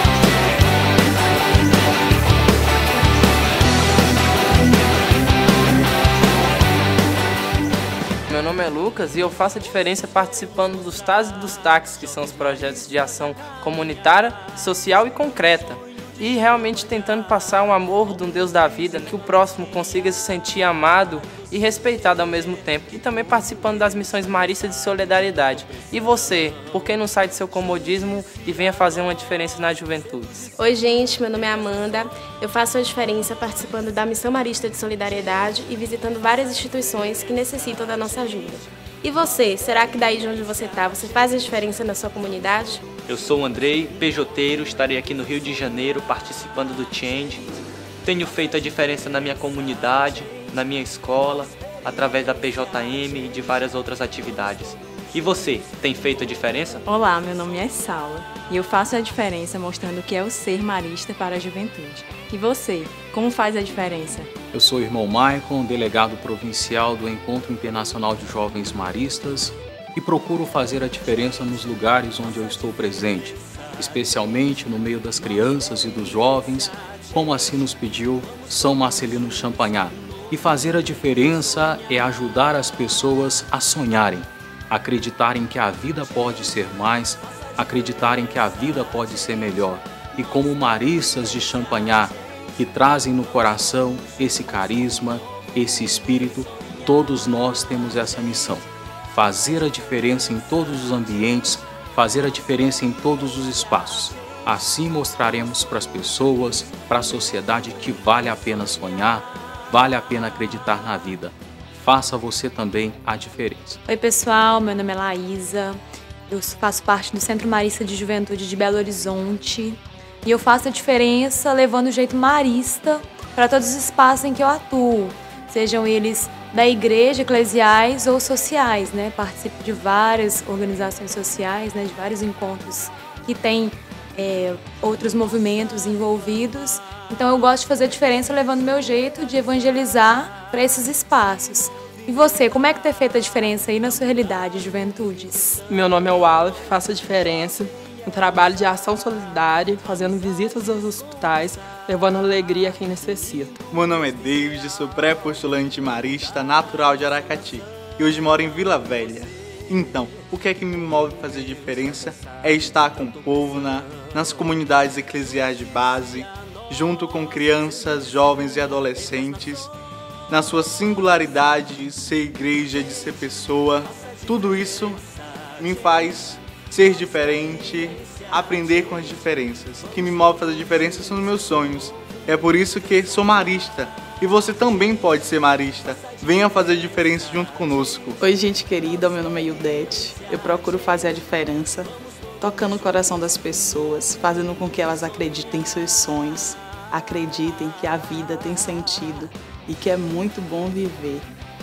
É Lucas e eu faço a diferença participando dos TAS e dos TACs, que são os projetos de ação comunitária, social e concreta. E realmente tentando passar um amor de um Deus da vida, que o próximo consiga se sentir amado e respeitado ao mesmo tempo. E também participando das missões maristas de solidariedade. E você, por que não sai do seu comodismo e venha fazer uma diferença nas juventudes? Oi, gente, meu nome é Amanda. Eu faço a diferença participando da Missão Marista de Solidariedade e visitando várias instituições que necessitam da nossa ajuda. E você, será que daí de onde você está, você faz a diferença na sua comunidade? Eu sou o Andrei, pejoteiro, estarei aqui no Rio de Janeiro participando do Change. Tenho feito a diferença na minha comunidade, na minha escola, através da PJM e de várias outras atividades. E você, tem feito a diferença? Olá, meu nome é Saula e eu faço a diferença mostrando o que é o ser marista para a juventude. E você, como faz a diferença? Eu sou o irmão Maicon, delegado provincial do Encontro Internacional de Jovens Maristas e procuro fazer a diferença nos lugares onde eu estou presente, especialmente no meio das crianças e dos jovens, como assim nos pediu São Marcelino Champagnat. E fazer a diferença é ajudar as pessoas a sonharem acreditarem que a vida pode ser mais, acreditarem que a vida pode ser melhor. E como maristas de Champagnat, que trazem no coração esse carisma, esse espírito, todos nós temos essa missão. Fazer a diferença em todos os ambientes, fazer a diferença em todos os espaços. Assim mostraremos para as pessoas, para a sociedade que vale a pena sonhar, vale a pena acreditar na vida faça você também a diferença. Oi, pessoal, meu nome é Laísa, eu faço parte do Centro Marista de Juventude de Belo Horizonte e eu faço a diferença levando o jeito marista para todos os espaços em que eu atuo, sejam eles da igreja, eclesiais ou sociais, né? Participo de várias organizações sociais, né? de vários encontros que têm é, outros movimentos envolvidos. Então eu gosto de fazer diferença levando meu jeito de evangelizar para esses espaços. E você, como é que tem feito a diferença aí na sua realidade, juventudes? Meu nome é Wallace, faço a diferença no trabalho de ação solidária, fazendo visitas aos hospitais, levando alegria a quem necessita. Meu nome é David, sou pré-postulante marista natural de Aracati e hoje moro em Vila Velha. Então, o que é que me move a fazer diferença é estar com o povo na, nas comunidades eclesiais de base, junto com crianças, jovens e adolescentes, na sua singularidade de ser igreja, de ser pessoa. Tudo isso me faz ser diferente, aprender com as diferenças. O que me move a fazer diferença são os meus sonhos. É por isso que sou marista. E você também pode ser marista. Venha fazer diferença junto conosco. Oi, gente querida, meu nome é Yudete. Eu procuro fazer a diferença, tocando o coração das pessoas, fazendo com que elas acreditem em seus sonhos, acreditem que a vida tem sentido e que é muito bom viver.